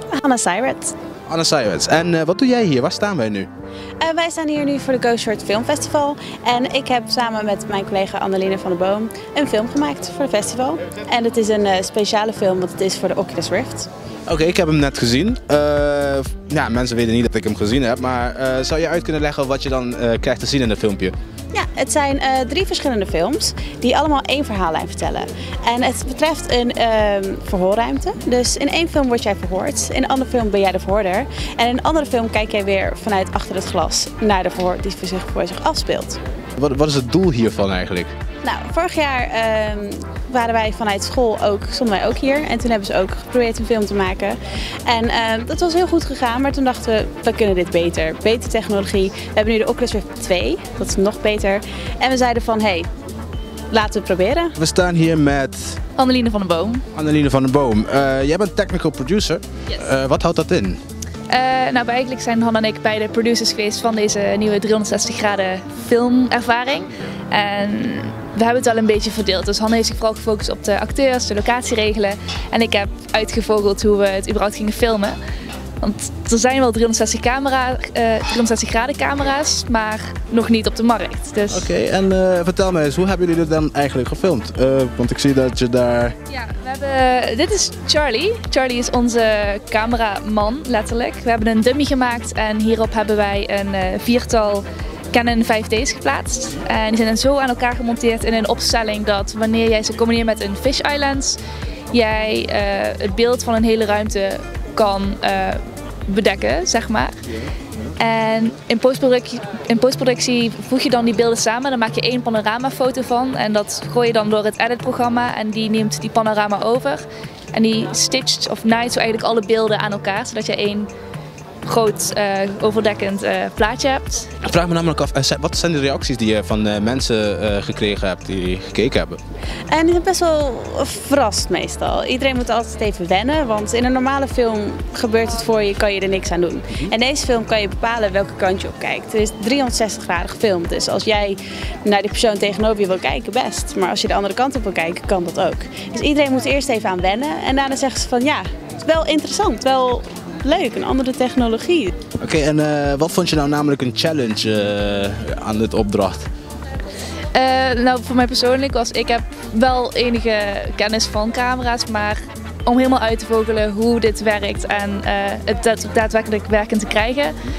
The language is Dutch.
Hannah Seiret. Anna Seiwets. En eh, wat doe jij hier? Waar staan wij nu? Uh, wij staan hier nu voor de Ghost Short Film Festival. En ik heb samen met mijn collega Anneline van der Boom een film gemaakt voor het festival. En het is een uh, speciale film, want het is voor de Oculus Rift. Oké, ik heb hem net gezien. Ja, mensen weten niet dat ik hem gezien heb, maar zou je uit kunnen leggen wat je dan krijgt te zien in het filmpje? Het zijn uh, drie verschillende films die allemaal één verhaallijn vertellen. En het betreft een uh, verhoorruimte. Dus in één film word jij verhoord, in een andere film ben jij de verhoorder. En in een andere film kijk jij weer vanuit achter het glas naar de verhoor die voor zich, voor zich afspeelt. Wat, wat is het doel hiervan eigenlijk? Nou, vorig jaar uh, waren wij vanuit school ook, stonden wij ook hier. En toen hebben ze ook geprobeerd een film te maken. En uh, dat was heel goed gegaan, maar toen dachten we, we kunnen dit beter. Betere technologie. We hebben nu de Oculus Rift 2, dat is nog beter. En we zeiden van, hé, hey, laten we het proberen. We staan hier met... Anneline van den Boom. Anneline van den Boom. Uh, jij bent technical producer. Yes. Uh, wat houdt dat in? Uh, nou, eigenlijk zijn Han en ik beide producers geweest van deze nieuwe 360 graden filmervaring. En we hebben het wel een beetje verdeeld. Dus Han heeft zich vooral gefocust op de acteurs, de locatie regelen. En ik heb uitgevogeld hoe we het überhaupt gingen filmen. Want er zijn wel 360, camera, uh, 360 graden camera's, maar nog niet op de markt. Dus... Oké, okay, en uh, vertel me eens, hoe hebben jullie dit dan eigenlijk gefilmd? Uh, want ik zie dat je daar... Ja, we hebben... Dit is Charlie. Charlie is onze cameraman, letterlijk. We hebben een dummy gemaakt en hierop hebben wij een viertal Canon 5D's geplaatst. En die zijn dan zo aan elkaar gemonteerd in een opstelling dat wanneer jij ze combineert met een fish islands, jij het beeld van een hele ruimte kan uh, bedekken, zeg maar. En in postproductie, in postproductie voeg je dan die beelden samen. Dan maak je één panoramafoto van. En dat gooi je dan door het editprogramma. En die neemt die panorama over. En die stitcht of naait zo eigenlijk alle beelden aan elkaar. Zodat je één groot uh, overdekkend uh, plaatje hebt. Ik vraag me namelijk af, wat zijn de reacties die je van uh, mensen gekregen hebt die gekeken hebben? En die zijn best wel verrast meestal. Iedereen moet altijd even wennen, want in een normale film gebeurt het voor je, kan je er niks aan doen. En in deze film kan je bepalen welke kant je op kijkt. Het is 360 graden gefilmd, dus als jij naar die persoon tegenover je wil kijken, best. Maar als je de andere kant op wil kijken, kan dat ook. Dus iedereen moet eerst even aan wennen en daarna zeggen ze van ja, het is wel interessant, wel leuk, een andere technologie. Oké, okay, en uh, wat vond je nou namelijk een challenge uh, aan dit opdracht? Uh, nou, voor mij persoonlijk was ik heb wel enige kennis van camera's, maar om helemaal uit te vogelen hoe dit werkt en het daadwerkelijk werkend te krijgen,